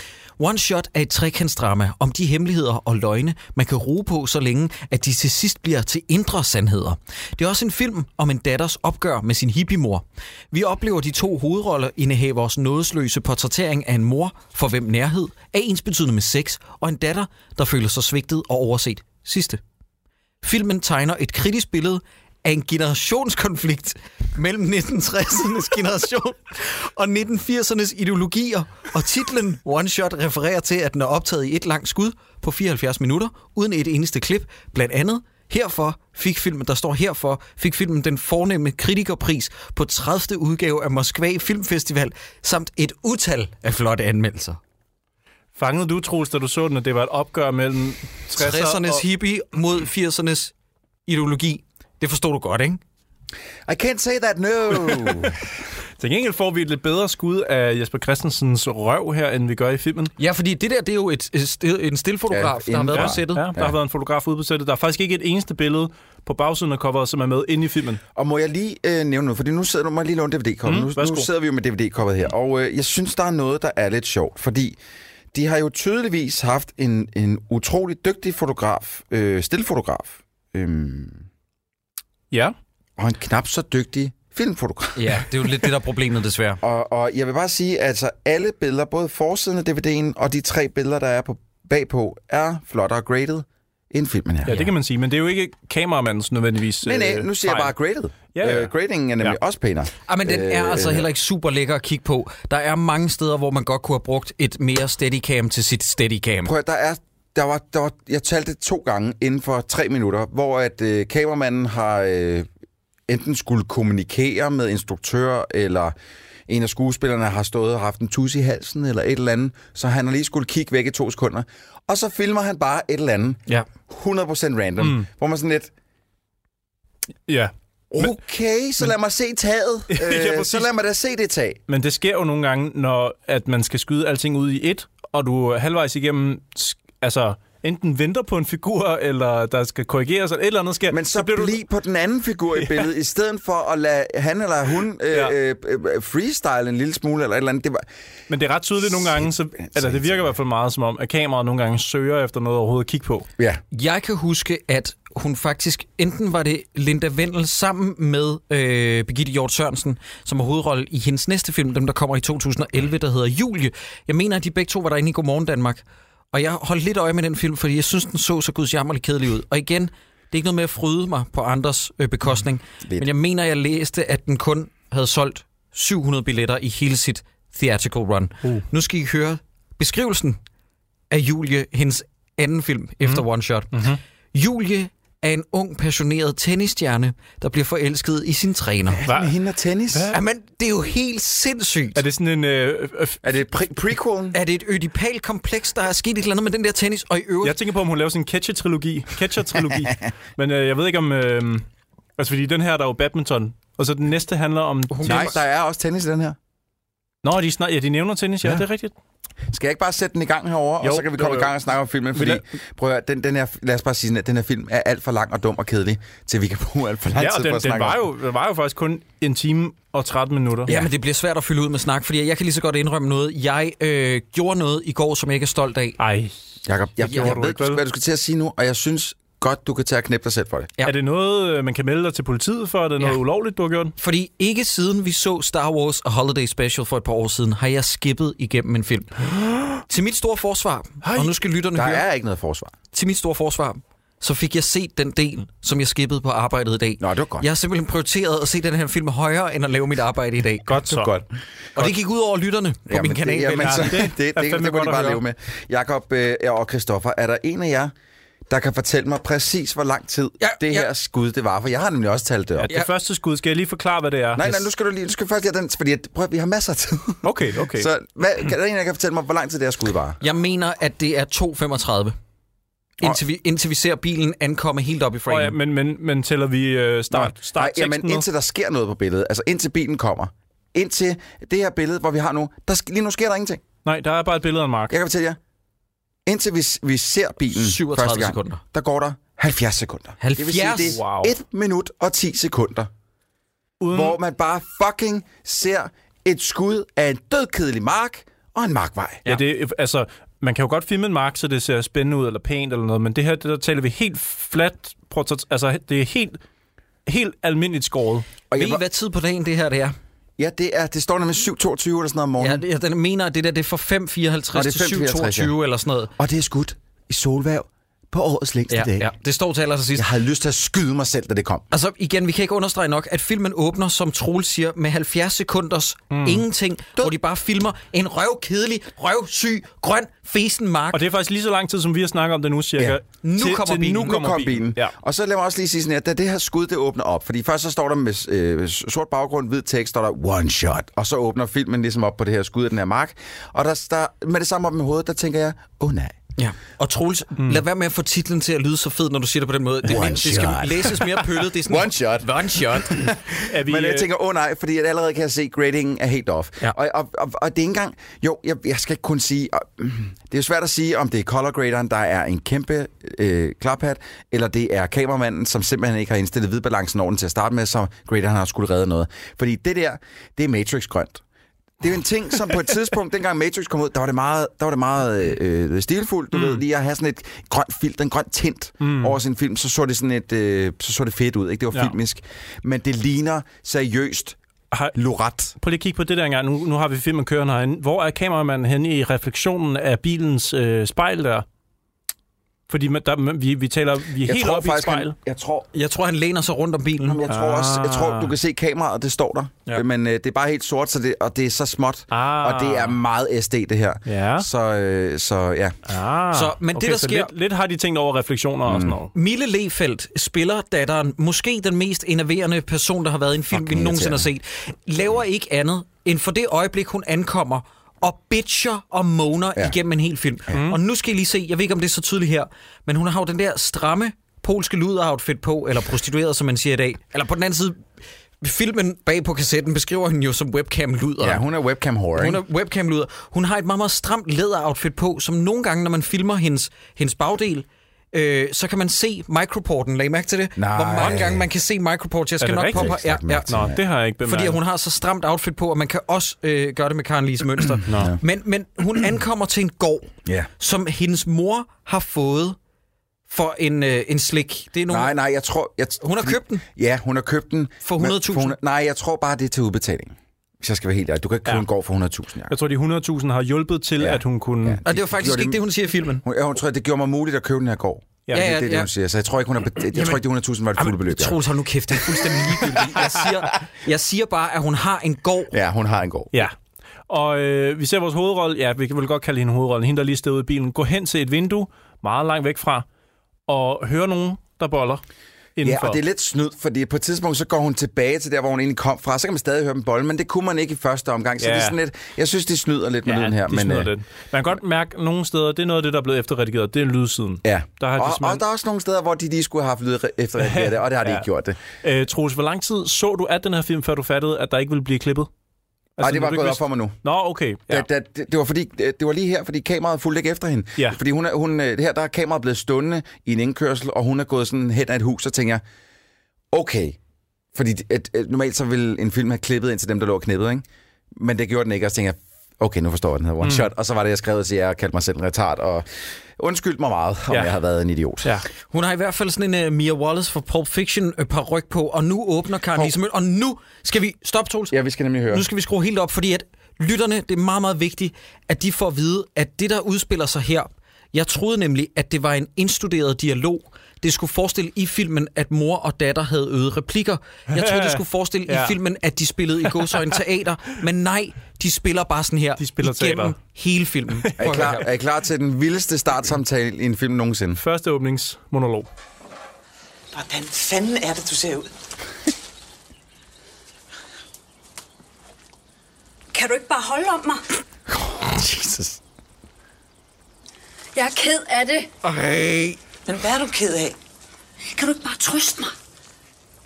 One Shot er et trekantsdrama om de hemmeligheder og løgne, man kan roe på så længe, at de til sidst bliver til indre sandheder. Det er også en film om en datters opgør med sin hippiemor. Vi oplever de to hovedrolleindehavers nådesløse portrættering af en mor, for hvem nærhed er ensbetydende med sex, og en datter, der føler sig svigtet og overset sidste. Filmen tegner et kritisk billede af en generationskonflikt mellem 1960'ernes generation og 1980'ernes ideologier, og titlen One Shot refererer til, at den er optaget i et langt skud på 74 minutter, uden et eneste klip, blandt andet Herfor fik filmen, der står herfor, fik filmen den fornemme kritikerpris på 30. udgave af Moskva Filmfestival, samt et utal af flotte anmeldelser. Fangede du, Troels, da du så den, at det var et opgør mellem 60'ernes 60'ernes og... hippie mod 80'ernes ideologi. Det forstod du godt, ikke? I can't say that, no. Til gengæld får vi et lidt bedre skud af Jesper Christensens røv her, end vi gør i filmen. Ja, fordi det der, det er jo et, et stil, en stillfotograf, ja, Ja, der har været indenfra. på sættet. Ja, Ja. der har været en fotograf ude på sættet. Der er faktisk ikke et eneste billede på bagsiden af coveret, som er med inde i filmen. og må jeg lige øh, nævne noget, fordi nu sidder du må jeg lige låne DVD-koppen. Mm, Mm, nu, værsgo. nu sidder vi jo med DVD-koppet her, og øh, jeg synes, der er noget, der er lidt sjovt, fordi de har jo tydeligvis haft en, en utrolig dygtig fotograf, øh, stillfotograf, øh, Ja. og en knap så dygtig filmfotograf. ja, det er jo lidt det, der er problemet, desværre. Og, og jeg vil bare sige, at altså, alle billeder, både forsiden af DVD'en og de tre billeder, der er på, bagpå, er flottere graded end filmen her. ja, det kan man sige. Men det er jo ikke kameramandens nødvendigvis Nej, nej, øh, nu siger jeg fejl. bare graded. Ja, ja. Øh, gradingen er nemlig Ja. også pænere. Ah, men den er Øh, altså heller ikke super lækker at kigge på. Der er mange steder, hvor man godt kunne have brugt et mere steadicam til sit steadicam. Prøv at, der er... Der var, der var, jeg talte det to gange inden for tre minutter, hvor at øh, kameramanden har øh, enten skulle kommunikere med instruktør, eller en af skuespillerne har stået og haft en tus i halsen, eller et eller andet, så han har lige skulle kigge væk i to sekunder. Og så filmer han bare et eller andet, Ja. 100% random, mm. hvor man sådan lidt, Ja. okay, så lad mig se taget. Ja, Øh, så præcis. lad mig da se det tag. Men det sker jo nogle gange, når at man skal skyde alting ud i et, og du er halvvejs igennem, sk- altså enten venter på en figur, eller der skal korrigeres, eller et eller andet sker. Men så, så bliv du... på den anden figur i billedet, i stedet for at lade han eller hun øh, Ja. ja. øh, øh, freestyle en lille smule eller et eller andet. Det var, Men det er ret tydeligt nogle gange, så, eller det virker i hvert fald meget som om, at kameraet nogle gange søger efter noget overhovedet at kigge på. ja. Jeg kan huske, at hun faktisk, enten var det Linda Vendel sammen med øh, Birgitte Hjort Sørensen, som har hovedrolle i hendes næste film, dem der kommer i 2011, der hedder Julie. Jeg mener, at de begge to var derinde i Godmorgen Danmark. Og jeg holdt lidt øje med den film, fordi jeg synes, den så så gudsjammerligt kedelig ud. Og igen, Det er ikke noget med at fryde mig på andres øh, bekostning. Lidt. Men jeg mener, jeg læste, at den kun havde solgt 700 billetter i hele sit theatrical run. Uh. Nu skal I høre beskrivelsen af Julie, hendes anden film efter One Shot. Mhm. Julie er en ung, passioneret tennisstjerne, der bliver forelsket i sin træner. Hva? Med hende og tennis? Jamen, det er jo helt sindssygt. Er det sådan en... Øh, øh, Er det pre- prequelen? Er det et ødipal kompleks, der er sket et eller andet med den der tennis? Og i øvrigt, jeg tænker på, om hun laver sådan en catcher-trilogi. Catcher-trilogi. Men øh, jeg ved ikke om... Øh, altså, fordi den her, der er jo badminton. Og så den næste handler om... tennis. Nej, der er også tennis i den her. Nå, de, snak, ja, de nævner tennis, ja, Ja. det er rigtigt. Skal jeg ikke bare sætte den i gang herover og Jo, så kan vi jo, komme jo. i gang og snakke om filmen? Fordi, lad- prøv at høre, den, den her, lad os bare sige sådan, at den her film er alt for lang og dum og kedelig, til vi kan bruge alt for lang Ja, tid og på den, at den snakke var, om jo, den var jo faktisk kun en time og 13 minutter. Ja, men det bliver svært at fylde ud med snak, fordi jeg kan lige så godt indrømme noget. Jeg øh, gjorde noget i går, som jeg ikke er stolt af. Ej, Jakob, jeg, jeg, gjorde jeg du ved, ikke, vel? hvad du skal til at sige nu, og jeg synes godt, du kan tage og knæppe dig selv for det. Ja. Ja. Er det noget, øh, man kan melde dig til politiet for? Er det noget Ja. ja. ulovligt, du har gjort? Fordi ikke siden vi så Star Wars og Holiday Special for et par år siden, har jeg skippet igennem en film. til mit store forsvar, Hej. og nu skal lytterne Der høre, er ikke noget forsvar. til mit store forsvar, så fik jeg set den del, som jeg skippede på arbejdet i dag. Nå, det var godt. Jeg har simpelthen prioriteret at se den her film højere, end at lave mit arbejde i dag. Godt så. Godt. Og det gik ud over lytterne på Jamen, min kanal. Det, jamen, vel? så, Ja, det, det er det, det, det, fandme det må godt de at bare høre. leve med. Jakob øh, og Christoffer, er der en af jer, der kan fortælle mig præcis, hvor lang tid Ja, ja, det ja. her ja. skud det var? For jeg har nemlig også talt det op. Ja, Ja. det Ja. ja. første skud, skal jeg lige forklare, hvad det er? Nej, nej, nu skal du lige, nu skal vi først lige have den, fordi at- prøv, at- vi har masser af tid. Okay, okay. Så hvad, kan der en, af jer, der kan fortælle mig, hvor lang tid det her skud var? Jeg mener, at det er 2.35. Indtil vi, indtil vi ser bilen ankomme helt op i oh, framen. mm, ja, men, men, men tæller vi øh, start, Nej, start jamen, indtil der sker noget på billedet. Altså indtil bilen kommer. Indtil det her billede, hvor vi har nu, der, sk- lige nu sker der ingenting. nej, der er bare et billede af en mark. Jeg kan fortælle jer, indtil vi, vi ser bilen 37 første gang, sekunder. der går der 70 sekunder. Det vil sige, 70? det er Wow. 1 minut og 10 sekunder. Uden, hvor man bare fucking ser et skud af en dødkedelig mark og en markvej. ja, det, er- altså, man kan jo godt filme en mark, så det ser spændende ud eller pænt eller noget, men det her, det der taler vi helt flat. portræt- Altså, det er helt, helt almindeligt skåret. Og Ved jeg, I, hvad tid på dagen det her det er? ja, det, er, det står nemlig 7.22 eller sådan noget om Ja, morgenen. det- jeg den mener, at det der det er fra 5.54 Nå, det til er 5:54, 7.22 eller sådan noget. Og det er skudt i solværv på årets længste Ja, dag. ja. Det står til allersidst. sidst. Jeg havde lyst til at skyde mig selv, da det kom. Altså igen, vi kan ikke understrege nok, at filmen åbner, som Troel siger, med 70 sekunders Hmm. mm. ingenting, Død. hvor de bare filmer en røvkedelig, røvsyg, grøn, fesen mark. Og det er faktisk lige så lang tid, som vi har snakket om det nu, cirka. Ja. Nu til, kommer til bilen. Nu Nu kommer kom bilen. Ja. Og så lad mig også lige sige sådan her, da det her skud, det åbner op. Fordi først så står der med øh, sort baggrund, hvid tekst, står der one shot. Og så åbner filmen ligesom op på det her skud af den her mark. Og der, der med det samme op med hovedet, der tænker jeg, åh oh, nej. Ja. Og Troels, mm. lad være med at få titlen til at lyde så fed, når du siger det på den måde. Det, Hmm. One det skal shot. læses mere pøllet. Det er sådan, One shot. One shot. Er vi, Men jeg øh, tænker, åh oh, nej, fordi jeg allerede kan jeg se, at gradingen er helt off. Ja. Ja. Og, og, og, og det er ikke engang... Jo, jeg, jeg skal ikke kun sige... Og, mm, det er jo svært at sige, om det er color graderen, der er en kæmpe øh, klaphat, eller det er kameramanden, som simpelthen ikke har indstillet hvidbalancen ordentligt til at starte med, så graderen har skulle redde noget. Fordi det der, det er Matrix-grønt. Det er jo en ting, som på et tidspunkt, dengang Matrix kom ud, der var det meget, der var det meget øh, stilfuldt, du mm. ved, lige at have sådan et grønt filter, en grøn tint mm. over sin film, så så det sådan et, øh, så så det fedt ud, ikke? Det var Ja. filmisk. Men det ligner seriøst har, Loret. Prøv lige at kigge på det der engang. Nu, nu har vi filmen kørende herinde. Hvor er kameramanden henne i refleksionen af bilens øh, spejl der? Fordi man, der, man, vi, vi taler vi er helt oppe i et spejl. han, jeg tror, Jeg tror, han læner sig rundt om bilen. jeg tror også, jeg tror, du kan se kameraet, det står der. Ah. Ja. Ja. Men øh, det er bare helt sort, så det, og det er så småt. Ah. Og det er meget SD, det her. Ja. Så, øh, så ja. Ah, Så- men det, okay, der så sker- Lidt, lidt har de tænkt over refleksioner mm. og sådan noget. Mille Lefeldt spiller datteren, måske den mest enerverende person, der har været i en film, vi Fucking nogensinde har set, laver ikke andet end for det øjeblik, hun ankommer og bitcher og moaner ja. Ja. Mhm. igennem en hel film. Mm. Og nu skal I lige se, jeg ved ikke, om det er så tydeligt her, men hun har jo den der stramme polske luder-outfit på, eller prostitueret, som man siger i dag. Eller på den anden side, filmen bag på kassetten beskriver hende jo som webcam-luder. Ja, hun er webcam whore, Hun ikke? er webcam-luder. Hun har et meget, meget stramt læderoutfit på, som nogle gange, når man filmer hendes, hendes bagdel, øh, så kan man se microporten. Lag I mærke til det? Nej. Hvor mange gange man kan se microport. Jeg skal det nok rigtigt? poppe... Ja, ja. Nå, det har jeg ikke bemærket. Fordi hun har så stramt outfit på, og man kan også øh, gøre det med Karen Lise Mønster. men, men hun ankommer til en gård, Ja. som hendes mor har fået for en, øh, en slik. Det er nogle... Nej, nej, jeg tror... Jeg, Hun har fordi- købt den? Ja, hun har købt den. For Men- 100.000? hun- Nej, jeg tror bare, det er til udbetaling. Hvis jeg skal være helt ærlig. Du kan ikke kun Ja. gå for 100.000, Jacob. Jeg tror, de 100.000 har hjulpet til, ja. Ja. at hun kunne... Ja. Ja. Og det var faktisk Gjorde det- ikke det, hun siger i filmen. Hun, ja, hun tror, det gjorde mig muligt at købe den her gård. Ja, det, ja, det, er det, ja. hun siger. Så jeg tror ikke, hun er, be- jeg tror ikke, det 100.000 var det fulde beløb. Ja. Troels, hold nu kæft, det er fuldstændig ligegyldigt. Jeg siger, jeg siger bare, at hun har en god... ja, hun har en god. Ja. Og øh, vi ser vores hovedrolle, ja, vi kan vel godt kalde hende hovedrollen, hende der lige stod ude i bilen, gå hen til et vindue, meget langt væk fra, og høre nogen, der boller Ja, indenfor. og det er lidt snyd, fordi på et tidspunkt, så går hun tilbage til der, hvor hun egentlig kom fra. Så kan man stadig høre dem bolle, men det kunne man ikke i første omgang. Så Ja. det er sådan lidt, jeg synes, de snyder lidt med ja, lyden her. de men, smider øh, den. Man kan godt mærke nogle steder, det er noget af det, der er blevet efterredigeret, det er lydsiden. Ja, Der har de og, simpelthen- og der er også nogle steder, hvor de lige skulle have haft lyd efter det, og det har de Ja. ikke gjort det. Øh, Troels, hvor lang tid så du af den her film, før du fattede, at der ikke ville blive klippet? Altså, Ej, det når var du gået ikke op for mig nu. vidste- Nå, okay. Ja. Ja. Da, da, det, det var fordi det det var lige her, fordi kameraet fulgte ikke efter hende. Ja. Fordi hun, er, hun øh, her der er kameraet blevet stående i en indkørsel, og hun er gået sådan hen ad et hus, og tænker jeg, okay. Fordi at, at normalt så ville en film have klippet ind til dem, der lå og knippede, ikke? Men det gjorde den ikke, og så tænker jeg, okay, nu forstår jeg den her Mm. one shot. Og så var det, jeg skrev til jer og kaldte mig selv en retard, og undskyld mig meget, om Ja. ja. jeg har været en idiot. Ja. Hun har i hvert fald sådan en uh, Mia Wallace fra Pulp Fiction øh, paryk på, og nu åbner Karen Lise Møller, og nu skal vi... Stop, Troels. ja, vi skal nemlig høre. Nu skal vi skrue helt op, fordi at lytterne, det er meget, meget vigtigt, at de får at vide, at det, der udspiller sig her, jeg troede nemlig, at det var en indstuderet dialog. Det skulle forestille i filmen, at mor og datter havde øget replikker. Jeg troede, det skulle forestille Ja. i filmen, at de spillede i godsøjne teater. Men nej, de spiller bare sådan her De spiller igennem teater. hele filmen. Prøv Er I, at klar, høre her. er I klar til den vildeste startsamtale i en film nogensinde? Første åbningsmonolog. Hvordan fanden er det, du ser ud? Kan du ikke bare holde om mig? Jesus. Jeg er ked af det. Men hvad er du ked af? Kan du ikke bare trøste mig?